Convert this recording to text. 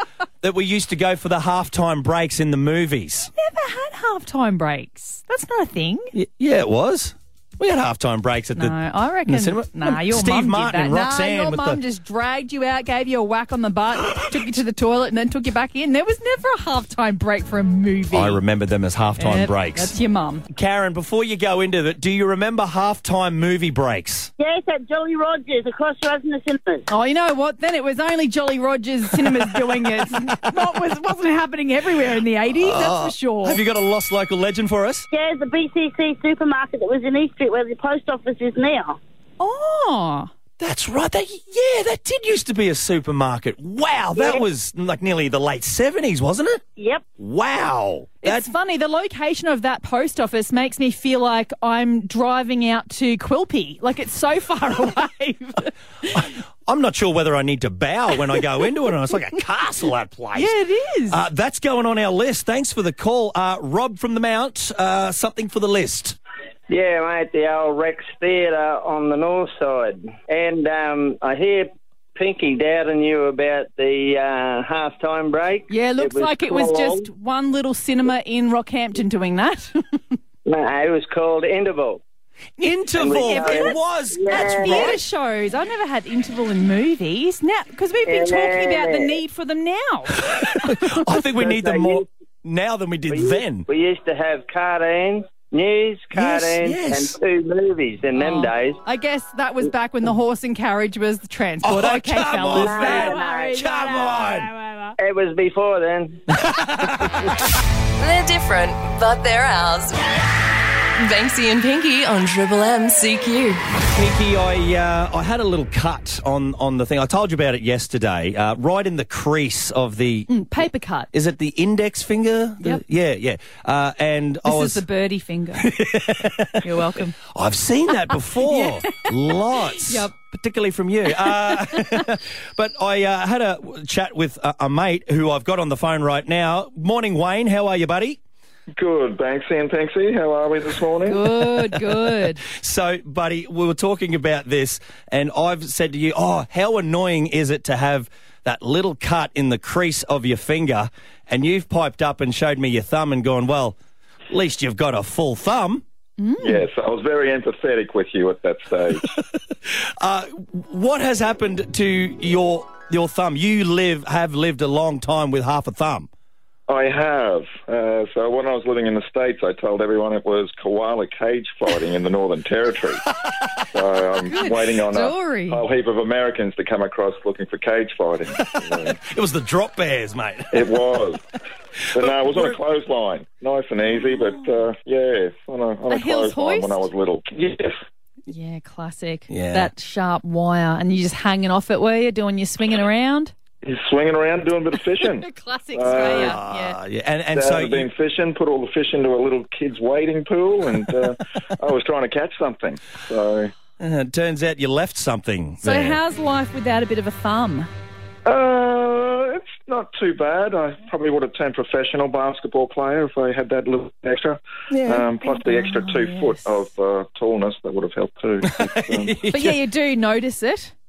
that we used to go for the halftime breaks in the movies. never had halftime breaks. That's not a thing. yeah, it was. We had halftime breaks at No, the. I reckon. in the cinema. Nah, your Steve mum Martin did that. and Roxanne nah, your with mum the- just dragged you out, gave you a whack on the butt, took you to the toilet, and then took you back in. There was never a halftime break for a movie. I remember them as halftime Yep, breaks. That's your mum. Karen, before you go into it, do you remember halftime movie breaks? Yes, at Jolly Rogers across the road from the cinemas. Oh, you know what? Then it was only Jolly Rogers cinemas doing it. Not was wasn't happening everywhere in the eighties. That's for sure. Uh, Have you got a lost local legend for us? There's the BCC supermarket that was in East Street where the post office is now. oh, That's right. That yeah, that did used to be a supermarket. Wow, that was like nearly the late seventies, wasn't it? Yep. Wow, it's funny. The location of that post office makes me feel like I'm driving out to Quilpie. Like it's so far away. I'm not sure whether I need to bow when I go into it. And it's like a castle, that place. it is. Uh, that's going on our list. Thanks for the call. Uh, Rob from the Mount, uh, something for the list. Yeah, mate, the old Rex Theatre on the north side. And um, I hear Pinky doubting you about the uh, half-time break. yeah, looks like it was called- just one little cinema in Rockhampton doing that. No, it was called Interval. Interval. Yeah, but It that's- was. That's Yeah. theatre shows. I never had interval in movies. Now, because we've been talking about the Yeah. need for them now. I think we need them they more used- now than we did then. We used to have cartoons, news, Yes, cartoons, yes. Oh. and two movies in them days. I guess that was back when the horse and carriage was the transport. Oh, okay, come fellas. on, No man. worries. Come on. It was before then. They're different, but they're ours. Banksy and Pinky on Triple M CQ. Pinky, I uh, I had a little cut on, on the thing. I told you about it yesterday. Uh, right in the crease of the. Paper cut. Is it the index finger? The- Hmm. Yep. Yeah, yeah. Uh, and I This was. is the birdie finger. You're welcome. I've seen that before. Lots. Yep. Particularly from you. Uh, but I uh, had a chat with a, a mate who I've got on the phone right now. Morning, Wayne. How are you, buddy? Good, Banksy and Pinksy. How are we this morning? Good, good. So, buddy, we were talking about this, and I've said to you, "Oh, how annoying is it to have that little cut in the crease of your finger?" And you've piped up and showed me your thumb and gone, "Well, at least you've got a full thumb." Yes, I was very empathetic with you at that stage. Uh, What has happened to your your thumb? You live have lived a long time with half a thumb. I have. Uh, so when I was living in the States, I told everyone it was koala cage fighting in the Northern Territory. so I'm waiting on story. a whole heap of Americans to come across looking for cage fighting. Yeah, It was the drop bears, mate. it was. But no, it was on a clothesline. Nice and easy, but uh, yeah, on a, on a, A heel's clothesline when I hoist? was little. Yes. Yeah, classic. Yeah. That sharp wire. And you just hanging off it, were you? Doing your swinging around? He's swinging around doing a bit of fishing. Classic Australia. Ah, yeah. yeah. And and Dad so had you- been fishing, put all the fish into a little kid's wading pool, and uh, I was trying to catch something. uh, So it turns out you left something. So, there. how's life without a bit of a thumb? uh, it's not too bad. I probably would have turned professional basketball player if I had that little extra. Um, plus the extra Oh, two yes. foot of uh, tallness that would have helped too. But, um, But yeah, you do notice it.